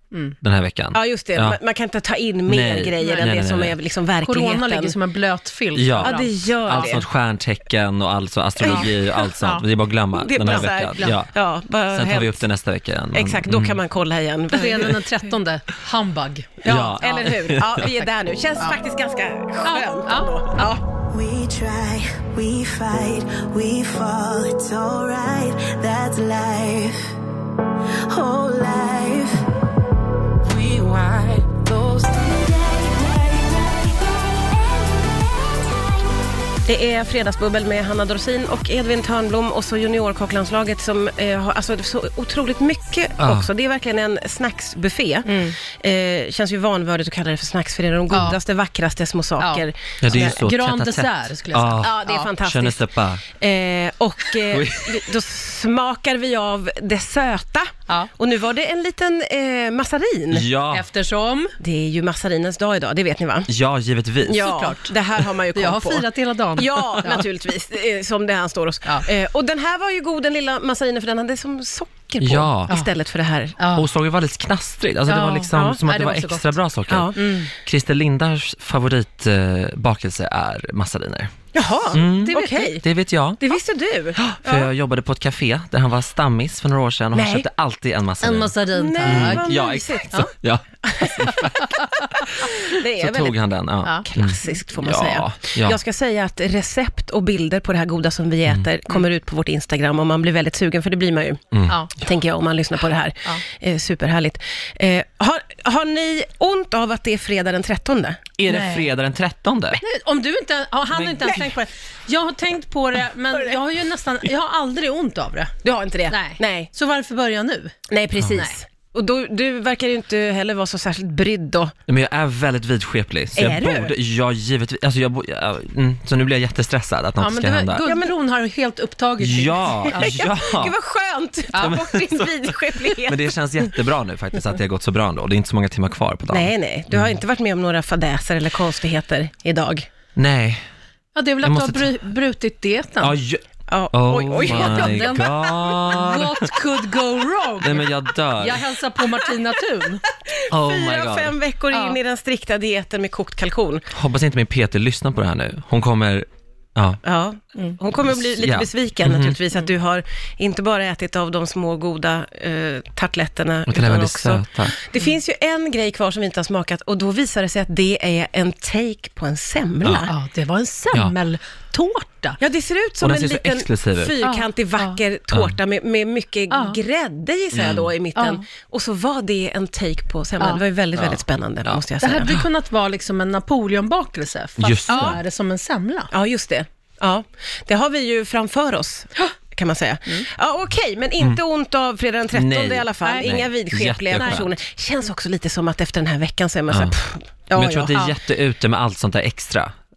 den här veckan. ja, just det. Ja. Man, man kan inte ta in mer Nej. grejer Nej, än nej, det nej, som nej. är liksom Corona verkligheten. ligger som en blöt filt. Ja. Ja, det gör Allt det. sånt stjärntecken och allt så astrologi och allt sånt. Ja. Det är bara att glömma det är den bara här så här, veckan. Ja. ja, bara Sen tar vi helt- upp det nästa vecka igen. Men- Exakt, då kan man kolla igen. Fredagen den 13, humbug. Ja, Ja. eller hur? Ja, vi är där nu. Känns faktiskt ganska skönt Ja. ändå. Ja. We try, we fight, we fall. It's alright. That's life. Whole life. Rewind those Det är Fredagsbubbel med Hanna Dorsin och Edvin Törnblom och så juniorkocklandslaget som eh, har alltså, så otroligt mycket Ja. också. Det är verkligen en snacksbuffé. Eh, känns ju vanvördigt att kalla det för snacks för det är de Ja. godaste, vackraste små saker. Ja, det är ju så Grand tätt à tätt. dessert, skulle jag säga. Ja, det är Je ne fantastiskt. sais pas. Eh, och eh, Oj. vi- då smakar vi av det söta. Ja. Och nu var det en liten eh, massarin. Ja, Eftersom Det är ju massarinens dag idag, det vet ni va? ja givetvis. Såklart. det här har man ju koll jag har på. firat hela dagen. Ja, naturligtvis. eh, Som det han står hos. Ja. Eh, och den här var ju god, den lilla massarinen, för den hade som socker på Ja. istället för det här. Ja. Och såg var lite knastrigt, alltså det Ja. var liksom Ja. som att Nej, det var det var så extra gott. bra socker. Ja. Christer Lindars favoritbakelse är massariner. Jaha, det vet Mm. okej. Det vet jag, Det visste du. för jag jobbade på ett café där han var stammis för några år sedan och Nej. han köpte alltid en massarin. En massarin, Nej, tack. vad ja, mysigt. exakt. Så, ja. Det så är tog väldigt han den. Ja. Ja. klassiskt får man Ja, säga. ja. Jag ska säga att recept och bilder på det här goda som vi äter kommer ut på vårt Instagram och man blir väldigt sugen, för det blir man ju. Ja. Tänker jag om man lyssnar på det här. Eh, superhärligt. Eh, har, har ni ont av att det är fredag den 13? Är det Nej. fredag den 13? Om du inte, ja, han har Men- inte ens tänkt på det. Jag har tänkt på det, men jag har ju nästan, jag har aldrig ont av det. Du har inte det? Nej. Så varför börja nu? Nej, precis. Och då, du verkar ju inte heller vara så särskilt brydd då. Nej, Men jag är väldigt vidskeplig. Så Är jag du? Borde, ja, givetvis. Alltså jag bo, ja, mm, så nu blir jag jättestressad att något Ja, men ska det hända. var, Guldbron har helt upptagit dig. Ja, ja. Gud vad skönt! Ta bort din vidskeplighet. Men det känns jättebra nu faktiskt att det har gått så bra ändå. Det är inte så många timmar kvar på dagen. Nej, nej. Du har inte varit med om några fadäser eller konstigheter idag. Nej. Ja, det är väl Jag att du har måste bru- brutit dieten. Ja, ju- Ja, oh oj, oj. my Den- god. What could go wrong? Nej men jag dör. Jag hälsar på Martina Thun. Oh my Fyra, god. fem veckor in Ja. i den strikta dieten med kokt kalkon. Hoppas inte min Peter lyssnar på det här nu. Hon kommer, ja. Ja. Hon kommer att bli lite Ja. Mm-hmm. besviken naturligtvis, att du har inte bara ätit av de små goda eh, tartletterna. Utan även det söta. Mm. Det finns ju en grej kvar som vi inte har smakat och då visar det sig att det är en take på en semla. Ja, det var en semmeltårta. Ja, det ser ut som Och den en ser så liten exklusiv ut. fyrkantig Ja, vacker tårta med, med mycket Ja. grädde gissar jag Mm. då i mitten. Ja. Och så var det en take på semlan. Ja. Det var ju väldigt, väldigt spännande måste jag Det säga. hade kunnat vara liksom en Napoleonbakelse, fast Just Just det. då är det som en semla. Ja, just det. Ja, det har vi ju framför oss. kan man säga. Ja, Okej, men inte ont av fredag den 13 Mm. Nej. i alla fall. Nej. Inga Nej. vidskepliga Jätteskönt. personer. Känns också lite som att efter den här veckan så är man så Ja. här, pff, ja, Men jag tror att det ja. är jätteute med allt sånt där extra.